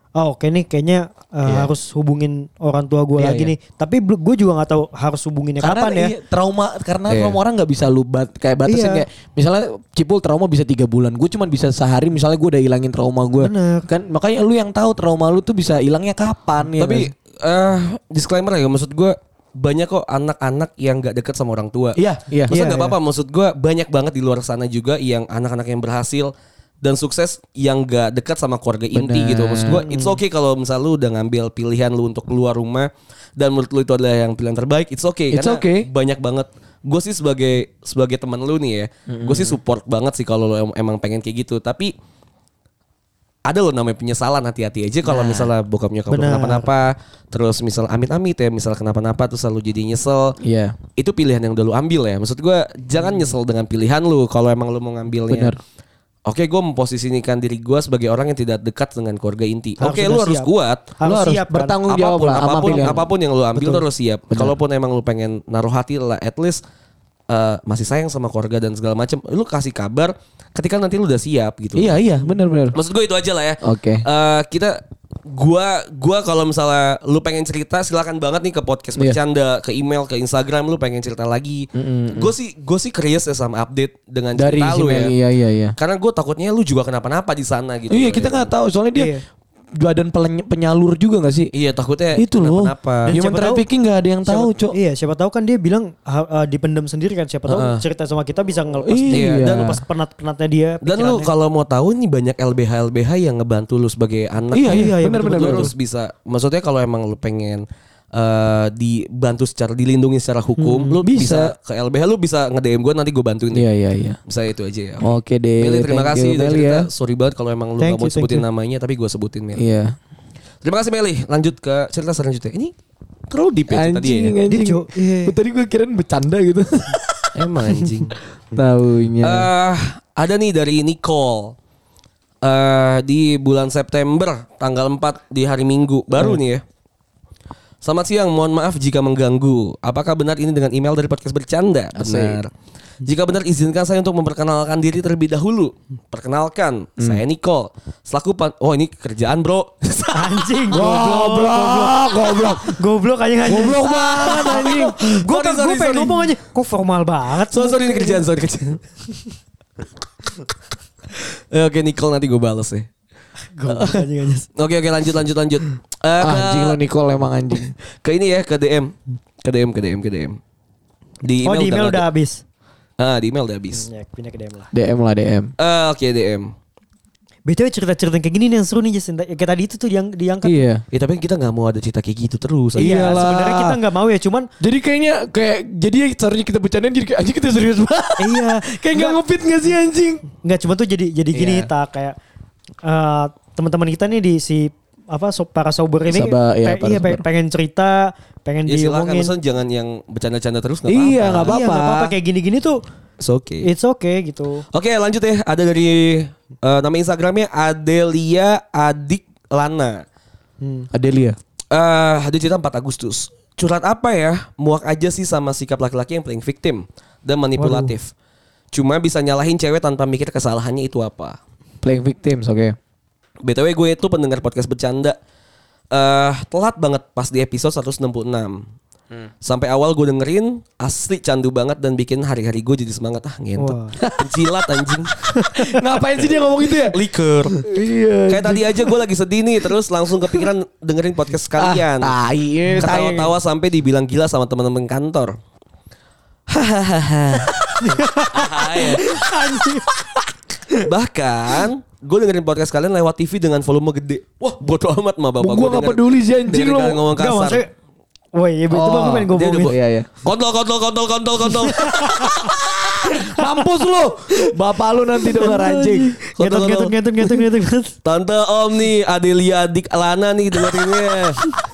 oh oke nih kayaknya eh, Iya. harus hubungin orang tua gue Iya, lagi iya. nih. Tapi gue juga nggak tahu harus hubunginnya karena kapan ya. iya, trauma karena Iya. trauma orang nggak bisa lu bat, kayak batasin Iya. kayak misalnya cipul trauma bisa tiga bulan gue cuman bisa sehari misalnya gue udah hilangin trauma gue Bener. kan makanya lu yang tahu trauma lu tuh bisa hilangnya kapan ya Tapi kan? eh disclaimer ya maksud gue banyak kok anak-anak yang nggak deket sama orang tua. Iya, iya. Maksudnya Iya, nggak iya. apa-apa. Maksud gue banyak banget di luar sana juga yang anak-anak yang berhasil dan sukses yang nggak dekat sama keluarga inti Bener. gitu. Maksud gue it's Hmm. okay kalau misal lu udah ngambil pilihan lu untuk keluar rumah dan menurut lu itu adalah yang pilihan terbaik. It's okay. It's karena okay. banyak banget. Gue sih sebagai sebagai teman lu nih ya, gue sih support banget sih kalau lu em- emang pengen kayak gitu. Tapi ada loh namanya penyesalan hati-hati aja Nah, kalau misalnya bokap nyokap lu Benar. kenapa-napa terus misal amit-amit ya misal kenapa-napa terus selalu jadi nyesel Iya. Hmm. itu pilihan yang udah lu ambil ya maksud gua jangan nyesel dengan pilihan lu kalau emang lu mau ngambilnya Benar. Oke, gue memposisikan diri gua sebagai orang yang tidak dekat dengan keluarga inti. Harus Oke, udah lu harus siap. kuat. Harus lu harus siap kan? bertanggung jawab Apapun, lah sama apapun, pilihan. apapun yang lu ambil Betul. lu harus siap. Kalaupun emang lu pengen naruh hati lah, at least eh, masih sayang sama keluarga dan segala macam. Lu kasih kabar ketika nanti lu udah siap gitu. iya iya benar benar Maksud gue itu aja lah ya. Oke. Eh, kita gua gua kalau misalnya lu pengen cerita silakan banget nih ke podcast Iya. bercanda, ke email, ke Instagram lu pengen cerita lagi. Gue sih gue sih curious ya sama update dengan mm. dari cerita si lu ya. Meli iya iya iya Karena gue takutnya lu juga kenapa-napa di sana gitu. iya kita nggak tahu soalnya dia Iya. badan pelen- penyalur juga nggak sih Iya takutnya itu loh Ya, kenapa-napa. human Dan Iya, siapa tahu- trafficking nggak ada yang tahu cok Iya, siapa tahu kan dia bilang ha- eh, dipendam sendiri kan. Siapa tahu cerita sama kita bisa ngelepas Iya. dia, dan lepas penat-penatnya dia. Dan lu pikirannya. kalau mau tahu nih banyak LBH LBH yang ngebantu lu sebagai anak. Iya, ya. iya, iya, Lu benar, benar, betul-betul benar. harus bisa. Maksudnya kalau emang lu pengen eh, dibantu secara dilindungi secara hukum, lu bisa. ke LBH lu bisa nge-DM gue nanti gue bantuin. Hmm, iya iya iya Bisa itu aja ya. oke deh Meli terima Thank kasih you, udah Meli cerita. ya Sorry banget kalau emang lu gak Thank mau you, thank sebutin namanya tapi gue sebutin Meli. iya Terima kasih Meli. Lanjut ke cerita selanjutnya. Ini terlalu deep ya cerita dia anjing ya. anjing Dia, Cok. Iya. Gua tadi gue kirain bercanda gitu Emang anjing. Taunya. Eh, ada nih dari Nicole. Eh di bulan September tanggal 4 di hari Minggu baru nih ya. Selamat siang, mohon maaf jika mengganggu. Apakah benar ini dengan email dari podcast bercanda? Benar. Jika benar izinkan saya untuk memperkenalkan diri terlebih dahulu. Perkenalkan, saya Nicole. Selaku pan Oh, ini kerjaan, Bro. Anjing. Goblok, goblok. Goblok anjing anjing. Goblok banget anjing. Gue Sorry, kan sorry, gue pengen sorry. ngomong aja. Kok formal banget. sorry, sorry, ini kerjaan, sorry kerjaan. Eh, Oke, Nicole nanti gue bales ya. Goblok anjing anjing. Oke, oke, lanjut, lanjut, lanjut. Eh, ke- Anjing lu Nicole emang anjing. ke ini ya ke DM ke DM ke DM ke DM di Oh email, di email udah udah, habis. ah di email udah habis Ya, pindah ke DM lah. DM lah DM. Ah, oke DM BTW cerita-cerita kayak gini nih yang seru nih Jason. Ya, Kayak tadi itu tuh yang diangkat. Iya. ya tapi kita nggak mau ada cerita kayak gitu terus Iya, Iyalah. sebenarnya kita nggak mau ya, cuman Jadi kayaknya kayak jadi yang seharusnya kita bercandain jadi kayak anjing kita serius banget. iya, kayak nggak ngefit nggak sih anjing? nggak cuma tuh jadi jadi gini Iya. tak kayak eh, teman-teman kita nih di si apa so, para sober ini Saba- iya, pe- para iya, pe- sober. pengen cerita, pengen ya silakan diomongin. Maksudnya jangan yang bercanda-canda terus nggak Iya nggak Iya, apa-apa. nggak apa-apa kayak gini-gini tuh It's okay. it's okay gitu. oke lanjut ya ada dari eh, nama instagramnya Adelia Adik Lana Hmm. Adelia. Eh, ada cerita 4 Agustus. Curhat apa ya? Muak aja sih sama sikap laki-laki yang playing victim dan manipulatif. Cuma bisa nyalahin cewek tanpa mikir kesalahannya itu apa. Playing victims, oke. BTW gue itu pendengar podcast bercanda. eh telat banget pas di episode 166. Sampai awal gue dengerin asli candu banget dan bikin hari-hari gue jadi semangat ah Wah. ngentot. Penjilat anjing. Ngapain sih dia ngomong gitu ya? Liker. Iya. Kayak tadi aja gue lagi sedih nih terus langsung kepikiran dengerin podcast Ah, kalian. tai, eh, tai. Ketawa-tawa sampai dibilang gila sama teman-teman kantor. Hahaha. Bahkan gue dengerin podcast kalian lewat TV dengan volume gede. Wah, bodo amat mah bapak. Gua nggak denger- peduli sih, anjing dengerin lu. kalian ngomong Nggak, kasar. maksudnya- Woi, itu Oh, bang gue pengen dia Dia udah ngomongin. bu- Iya, iya. Kontol, kontol, kontol, kontol, kontol. Mampus lu. Bapak lu nanti denger anjing. Ngetut, ngetut, ngetut, ngetut, ngetut, ngetut. Tante Om nih, Adelia Dik Alana nih dengerinnya.